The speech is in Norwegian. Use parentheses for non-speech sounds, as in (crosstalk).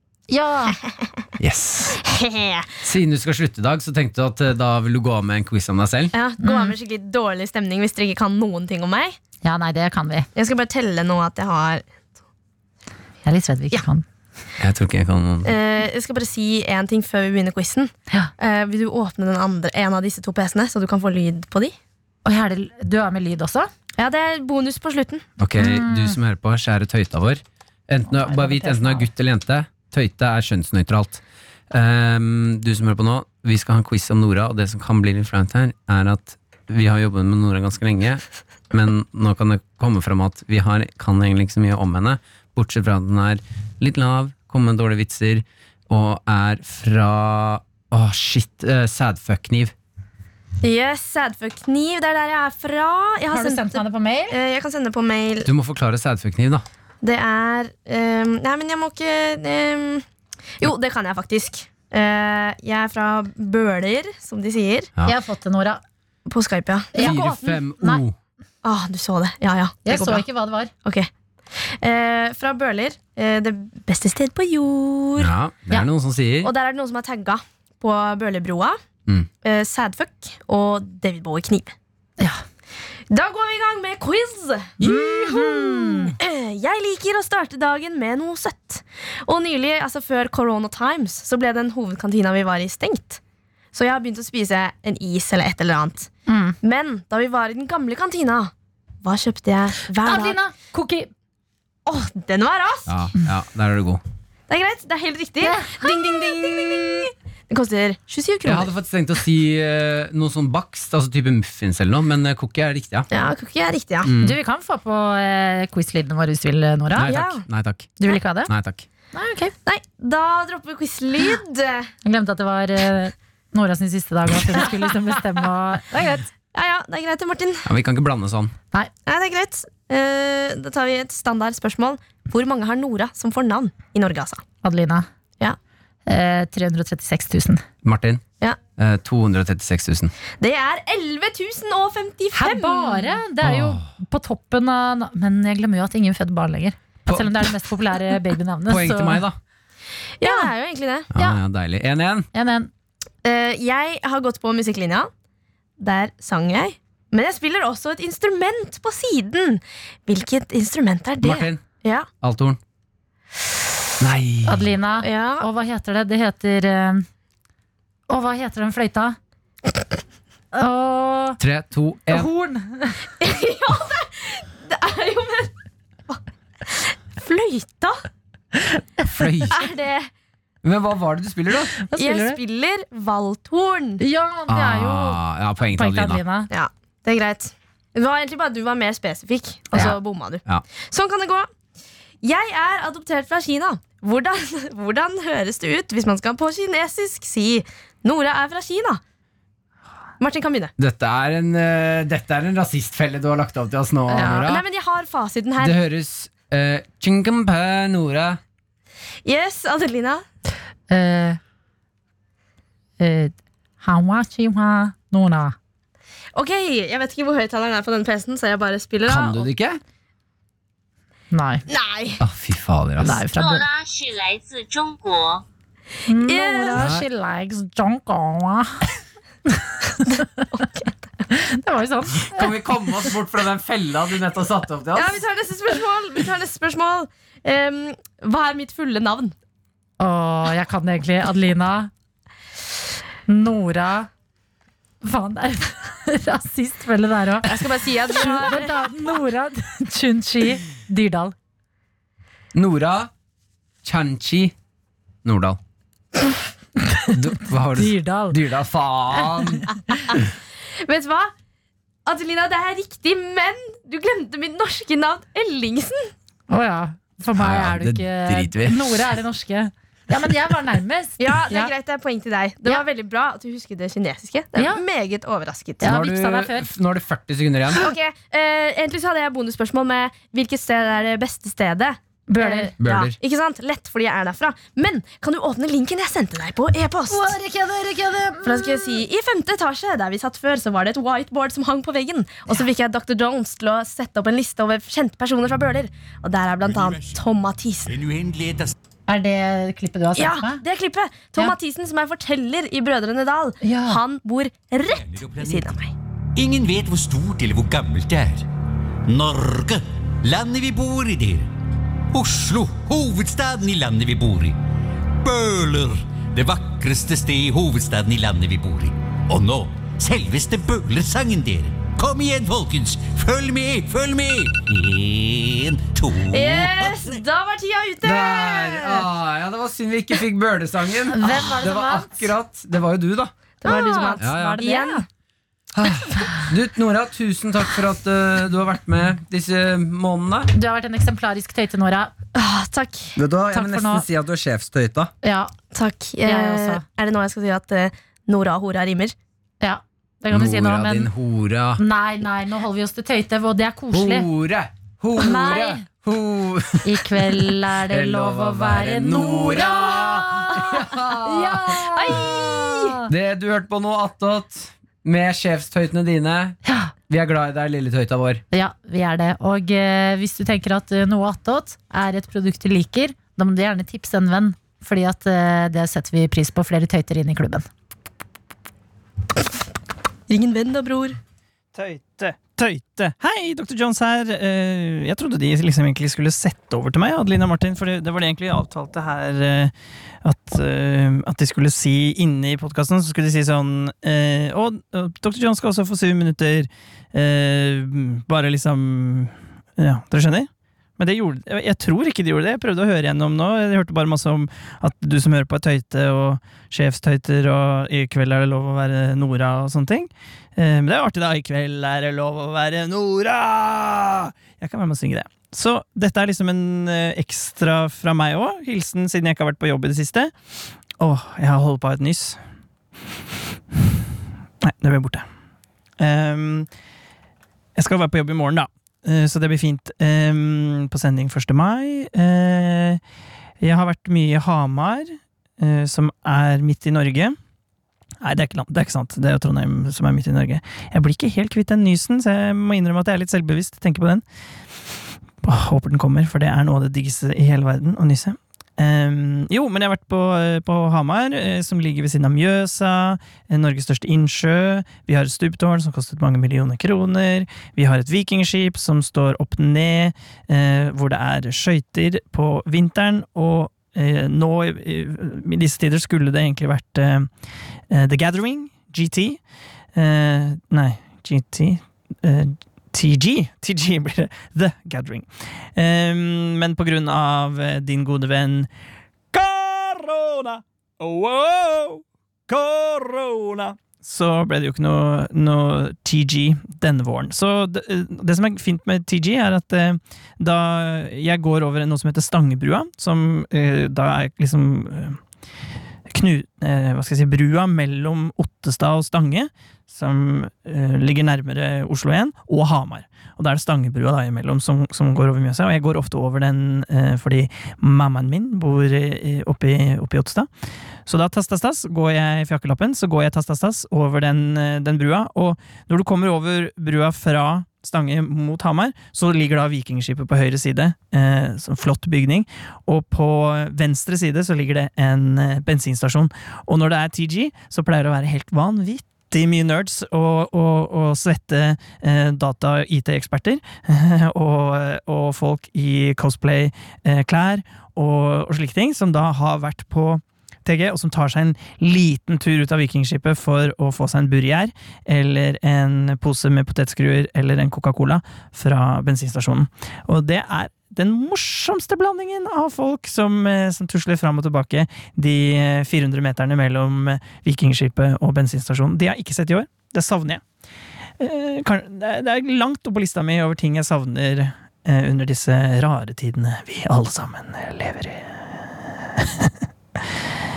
(laughs) Ja. Yes. ja, Siden du skal slutte i dag, så tenkte du at eh, da vil du gå av med en quiz om deg selv. Gå Mm. av med skikkelig dårlig stemning hvis dere ikke kan noen ting om meg. Ja, nei, det kan vi. Jeg skal bare telle nå at jeg har Jeg er litt redd vi ikke kan. Jeg tror ikke jeg kan eh, Jeg skal bare si én ting før vi begynner quizen. Ja. Eh, vil du åpne den andre, en av disse to PC-ene, så du kan få lyd på de? Og her er det, du er med lyd også? Ja, det er bonus på slutten. Ok, du som hører på, skjære tøyta vår. Enten, du- bare vit enten du er gutt eller jente. Tøyte er kjønnsnøytralt. Ehm, du som hører på nå, vi skal ha en quiz om Nora, og det som kan bli litt flaut her, er at vi har jobbet med Nora ganske lenge, men nå kan det komme fram at vi har, kan egentlig ikke så mye om henne, bortsett fra at hun er litt lav, kommer med dårlige vitser, og er fra Åh, shit, uh, sadfuck-kniv. Yes, Sædfuck-kniv, det er der jeg er fra. Jeg, har Har du sendt meg det på mail? eh, jeg kan sende på mail. Du må forklare sadfuck-kniv, da. Det er eh, Nei, men jeg må ikke eh, Jo, det kan jeg faktisk. Eh, jeg er fra Bøler, som de sier. Ja. Jeg har fått det, Nora. På Skype, ja. Jeg har ikke åpnet den. Nei, 4-5-O. Ah, du så det. Ja, ja. Det jeg går så bra. ikke hva det var. Ok. Eh, fra Bøler. eh, det beste sted på jord. Ja, det Ja. er noen som sier Og der er det noen som er tagga på Bølerbroa. Mm. Eh, Sadfuck og David Bowie-kniv. Ja. Da går vi i gang med quiz! Mm. Eh, Jeg liker å starte dagen med noe søtt. Og nylig, altså før Corona Times, så ble den hovedkantina vi var i, stengt. Så jeg har begynt å spise en is eller et eller annet. Mm. Men da vi var i den gamle kantina, hva kjøpte jeg hver dag? Adelina, cookie. Åh, den var rask! Ja, ja, der er du god. Det er greit, det er helt riktig. Ding, ding, ding. Den koster 27 Jeg kroner. hadde faktisk tenkt å si eh, noe sånn bakst, altså type muffins eller noe, men eh, cookie er riktig, ja. Mm. Ja, cookie er riktig, ja. Du, Vi kan få på eh, quiz-lydene våre hvis du vil, eh, Nora. Nei ja. takk. Nei takk. Du vil ikke ha det? Nei, takk. Nei, ok Nei, da dropper vi quiz-lyd. Jeg glemte at det var eh, Nora sin siste dag. og At hun skulle liksom bestemme og... Det er greit. Ja, ja, det er greit, det, Martin. Ja, vi kan ikke blande sånn. Nei, det er greit. Eh, da tar vi et standardspørsmål. Hvor mange har Nora som fornavn i Norge, altså? Adelina. Ja. Eh, 336 000. Martin. Ja. eh, 236 000. Det er 11.055 Her bare! Det er jo på toppen av na- Men jeg glemmer jo at ingen føder barn lenger. Po- Selv om det er det mest populære babynavnet. Poeng til meg, da. Ja, det er jo egentlig det. Ja, ja, deilig. 1-1. En, en. Eh, jeg har gått på musikklinja. Der sang jeg. Men jeg spiller også et instrument på siden. Hvilket instrument er det? Martin. Ja, Althorn. Nei. Adelina. ja. Og hva heter det? Det heter eh, Og hva heter den (laughs) fløyta? Og 3, 2, 1. horn! Det er jo men Fløyta? Fløy. Er det Men hva var det du spiller, da? Hva Jeg spiller du? spiller valthorn. Ja, det er jo Ah, ja, poeng til poeng til Adelina. Adelina. Ja, det er greit. Det var egentlig bare at du var mer spesifikk, og så bomma du. Ja. Sånn kan det gå. Jeg er adoptert fra Kina. Hvordan, (laughs) hvordan høres det ut hvis man skal på kinesisk si 'Nora er fra Kina'? Martin kan begynne. Dette er, en, eh, dette er en rasistfelle du har lagt opp til oss nå, Nei, Nora. men jeg har fasiten Det her. høres eh, Chingampe, Nora. Yes, Adelina. Eh, eh, Hawachiwa Nona. Ok, Jeg vet ikke hvor høyttaleren er på den PC-en, så jeg bare spiller. da. Kan du det ikke? Nei. Nei. Å, fy Det fader, ass. er jo fra 诺 Bo- 拉是来自中国， Nora, she likes (laughs) Jonkoa. Det var jo sånn. Kan vi komme oss bort fra den fella du nettopp satte opp til Ja, Vi tar neste spørsmål. Vi tar neste spørsmål. Em, hva er mitt fulle navn? Å, jeg kan det egentlig. Adelina. Nora. Faen, det er (laughs) rasistfelle der òg. Jeg skal bare si at vi har Vent, da. Nora Chunchi Dyrdal. Nora Chanchi Nordahl. Du, hva var det? Dyrdal. Dyrdal, faen! (laughs) Vet du hva? Adelina, det er riktig, men du glemte mitt norske navn Ellingsen. Å ja. For meg Ja, ja, er du det driter ikke vi. Nora er det norske. Ja, men jeg var nærmest. Ja, det er Ja. greit, det er poeng til deg. Det Ja. var veldig bra at du husket det kinesiske. Det er Ja. meget overrasket. Ja. Nå har vipsa deg du, før. f- nå har du 40 sekunder igjen. Ok, eh, Egentlig så hadde jeg bonusspørsmål med hvilket sted er det beste stedet. Bøler. Eh, ja, Bøler. ikke sant? Lett, fordi jeg er derfra. Men kan du åpne linken jeg sendte deg på e-post? For da skal jeg si, I femte etasje, der vi satt før, så var det et whiteboard som hang på veggen. Og så fikk jeg Dr. Jones til å sette opp en liste over kjente personer fra Bøler. Og der er blant annet Tom Mathisen. Den uendelige Er det klippet du har Ja, sendt meg? det er klippet. Tom Ja. Mathisen, som er forteller i Brødrene Dal, Ja. han bor rett ved siden av meg. Ingen vet hvor stort eller hvor gammelt det er. Norge, landet vi bor i, dere. Oslo, hovedstaden i landet vi bor i. Bøler, det vakreste sted i hovedstaden i landet vi bor i. Og nå, selveste Bølersangen, dere. Kom igjen, folkens. Følg med, følg med. En, to Yes, da var tida ute! Der! Ah, ja, det var synd vi ikke fikk Bøler-sangen. Hvem var det det som var vant? akkurat Det var jo du, da. Det var du som vant. Ja, ja. Var det det? Igjen. Ah. Du, Nora, tusen takk for at eh, du har vært med disse månedene. Du har vært en eksemplarisk tøyte, Nora. Ah, takk. Vet du, jeg Takk vil for nesten nå. si at du er sjefstøyta. Ja, takk. Jeg Eh, også. er det nå jeg skal si at eh, Nora og hora rimer? ja. Det kan du Nora, si nå, men din hora. Nei, nei, nå holder vi oss til tøyte, og det er koselig. Hore! Hore! Nei. Hore! I kveld er (laughs) det lov å være Nora! (laughs) Ja! Det du hørte på nå, attåt, med sjefstøytene dine. Ja. Vi er glad i deg, lille tøyta vår. Ja, vi er det. Og eh, hvis du tenker at eh, noe attåt er et produkt du liker, da må du gjerne tipse en venn. Fordi at eh, det setter vi pris på. Flere tøyter inn i klubben. Ring en venn da, bror. Tøyte, tøyte. Hei, Dr. Jones her. Eh, Jeg trodde de liksom egentlig skulle sette over til meg, Adelina og Martin, for det, det var det egentlig jeg avtalte her eh, at, eh, at de skulle si inne i podkasten. Så skulle de si sånn eh, Og og Dr. Jones skal også få syv minutter. eh, Bare liksom Ja, dere skjønner? Men det gjorde, jeg tror ikke de gjorde det. Jeg prøvde å høre gjennom nå. Jeg hørte bare masse om at du som hører på er tøyte og sjefstøyter, og i kveld er det lov å være Nora og sånne ting. Eh, Men det er jo artig, da. I kveld er det lov å være Nora! Jeg kan være med og synge det. Så dette er liksom en eh, ekstra fra meg òg. Hilsen siden jeg ikke har vært på jobb i det siste. Åh, jeg holder på å ha et nyss. Nei, det ble borte. Ehm, jeg skal være på jobb i morgen, da. Eh, Så det blir fint. Ehm, På sending 1. mai. Eh, Jeg har vært mye i Hamar, eh, som er midt i Norge. Nei, det er, ikke, land- det er ikke sant. Det er jo Trondheim som er midt i Norge. Jeg blir ikke helt kvitt den nysen, så jeg må innrømme at jeg er litt selvbevisst. Tenker på den. Åh, håper den kommer, for det er noe av det diggeste i hele verden å nyse. Ehm, jo, men jeg har vært på, på Hamar, eh, som ligger ved siden av Mjøsa. eh, Norges største innsjø. Vi har et stuptårn som kostet mange millioner kroner. Vi har et vikingskip som står opp ned, eh, hvor det er skøyter på vinteren. Og eh, nå, i, i disse tider, skulle det egentlig vært eh, eh, The Gathering, GT. Eh, nei, GT eh, TG. TG (laughs) blir det. The Gathering. Eh, men på grunn av eh, din gode venn Korona! Oh, oh, korona! så ble det jo ikke noe, noe TG denne våren. Så det, eh, det som er fint med TG, er at eh, da jeg går over noe som heter Stangebrua, som eh, da er liksom eh, knu, eh, hva skal jeg si, brua mellom Ottestad og Stange, som eh, ligger nærmere Oslo 1, og Hamar. Og da er det Stangebrua da imellom som, som går over Mjøsa, og jeg går ofte over den eh, fordi mammaen min bor eh, oppe i oppe i Ottestad. Så da tass, tass, tass, går jeg i fjakkelappen, så går jeg tass, tass, tass over den, eh, den brua. Og når du kommer over brua fra Stange mot Hamar, så ligger da Vikingskipet på høyre side. Eh, som flott bygning. Og på venstre side så ligger det en eh, bensinstasjon. Og når det er TG, så pleier det å være helt vanvittig. Mye nerds og, og, og svette eh, data-IT-eksperter. (laughs) og, og folk i cosplay-klær og, og slike ting, som da har vært på TG, og som tar seg en liten tur ut av vikingskipet for å få seg en burger, eller en pose med potetskruer, eller en Coca-Cola fra bensinstasjonen. Og det er den morsomste blandingen av folk som, eh, som tusler fram og tilbake de eh, 400 meterne mellom eh, vikingskipet og bensinstasjonen. De har jeg ikke sett i år. Det savner jeg. Eh, kan- Det er- det er langt opp på lista mi over ting jeg savner eh, under disse rare tidene vi alle sammen lever i. (laughs)